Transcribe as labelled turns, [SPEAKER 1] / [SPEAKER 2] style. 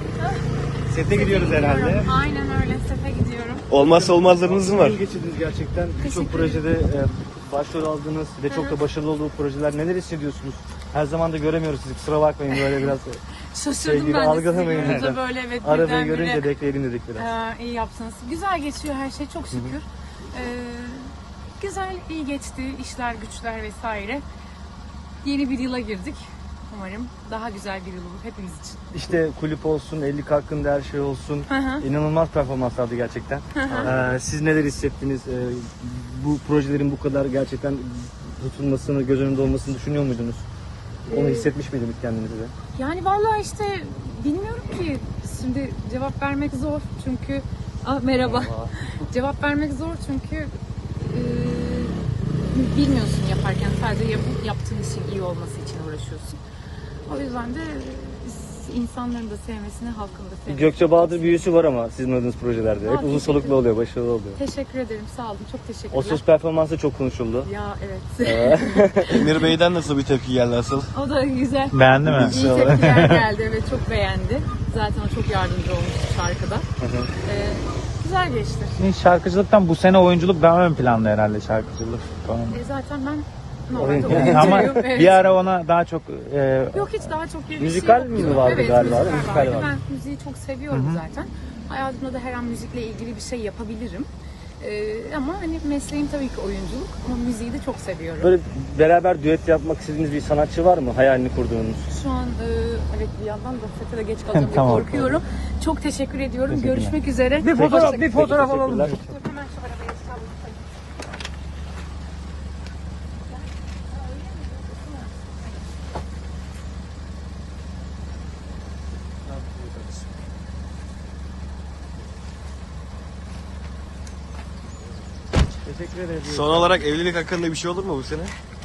[SPEAKER 1] Sete gidiyoruz herhalde.
[SPEAKER 2] Aynen öyle. Sete gidiyorum.
[SPEAKER 3] olmazsa olmazlarınız mı var?
[SPEAKER 1] İyi geçirdiniz gerçekten. Birçok projede e, başrol aldınız ve çok da başarılı olduğu projeler. Neler hissediyorsunuz? Her zaman da göremiyoruz sizi. Kusura bakmayın böyle biraz
[SPEAKER 2] Şaşırdım
[SPEAKER 1] Şey gibi
[SPEAKER 2] ben de
[SPEAKER 1] algılamayın
[SPEAKER 2] sizin
[SPEAKER 1] yani.
[SPEAKER 2] böyle evet
[SPEAKER 1] arabayı
[SPEAKER 2] birdenbire,
[SPEAKER 1] görünce bekleyelim dedik biraz.
[SPEAKER 2] Ee, iyi yaptınız. Güzel geçiyor her şey çok şükür. Ee, güzel, iyi geçti işler, güçler vesaire. Yeni bir yıla girdik. Umarım daha güzel bir yıl olur hepimiz için.
[SPEAKER 1] İşte kulüp olsun, 50 hakkında her şey olsun.
[SPEAKER 2] Hı hı.
[SPEAKER 1] İnanılmaz performanslardı gerçekten. Ee, siz neler hissettiniz? Ee, bu projelerin bu kadar gerçekten tutulmasını, göz önünde olmasını düşünüyor muydunuz? Onu
[SPEAKER 2] Ee,
[SPEAKER 1] hissetmiş miydiniz kendinize de?
[SPEAKER 2] Yani vallahi işte bilmiyorum ki şimdi cevap vermek zor çünkü Aa, merhaba. cevap vermek zor çünkü e, bilmiyorsun yaparken sadece yap, yaptığın işin iyi olması için uğraşıyorsun. O yüzden de insanların da sevmesini, halkın da sevmesini.
[SPEAKER 1] Gökçe Bahadır büyüsü var ama sizin adınız projelerde.
[SPEAKER 2] Aa,
[SPEAKER 1] Hep uzun soluklu oluyor, başarılı oluyor.
[SPEAKER 2] Teşekkür ederim. Sağ olun. Çok teşekkürler.
[SPEAKER 1] O söz performansı çok konuşuldu.
[SPEAKER 2] Ya evet.
[SPEAKER 3] Emir Bey'den nasıl bir tepki geldi asıl?
[SPEAKER 2] o da güzel.
[SPEAKER 4] Beğendi mi?
[SPEAKER 2] İyi tepkiler geldi. Evet çok beğendi. Zaten o çok yardımcı olmuştu şarkıda. Ee, güzel geçti.
[SPEAKER 4] Şimdi şarkıcılıktan bu sene oyunculuk daha ön planda herhalde şarkıcılık. Tamam.
[SPEAKER 2] E, zaten ben normalde.
[SPEAKER 4] Ama
[SPEAKER 2] Evet.
[SPEAKER 4] bir ara ona daha çok e,
[SPEAKER 2] Yok hiç daha çok bir
[SPEAKER 1] Müzikal
[SPEAKER 2] şey
[SPEAKER 1] mi
[SPEAKER 2] yoktu.
[SPEAKER 1] vardı
[SPEAKER 2] evet,
[SPEAKER 1] galiba,
[SPEAKER 2] Müzikal,
[SPEAKER 1] müzikal
[SPEAKER 2] vardı.
[SPEAKER 1] vardı.
[SPEAKER 2] Ben müziği çok seviyorum zaten. Hayatımda da her an müzikle ilgili bir şey yapabilirim. Ee, ama hani mesleğim tabii ki oyunculuk ama müziği de çok seviyorum.
[SPEAKER 1] Böyle beraber düet yapmak istediğiniz bir sanatçı var mı? Hayalini kurduğunuz.
[SPEAKER 2] Şu an e, evet bir yandan da sete de geç kalacağım diye
[SPEAKER 4] Tamam.
[SPEAKER 2] korkuyorum. Çok teşekkür ediyorum. Görüşmek üzere.
[SPEAKER 4] bir fotoğraf bir fotoğraf alalım.
[SPEAKER 1] Teşekkür ederiz.
[SPEAKER 3] Son olarak evlilik hakkında bir şey olur mu bu sene?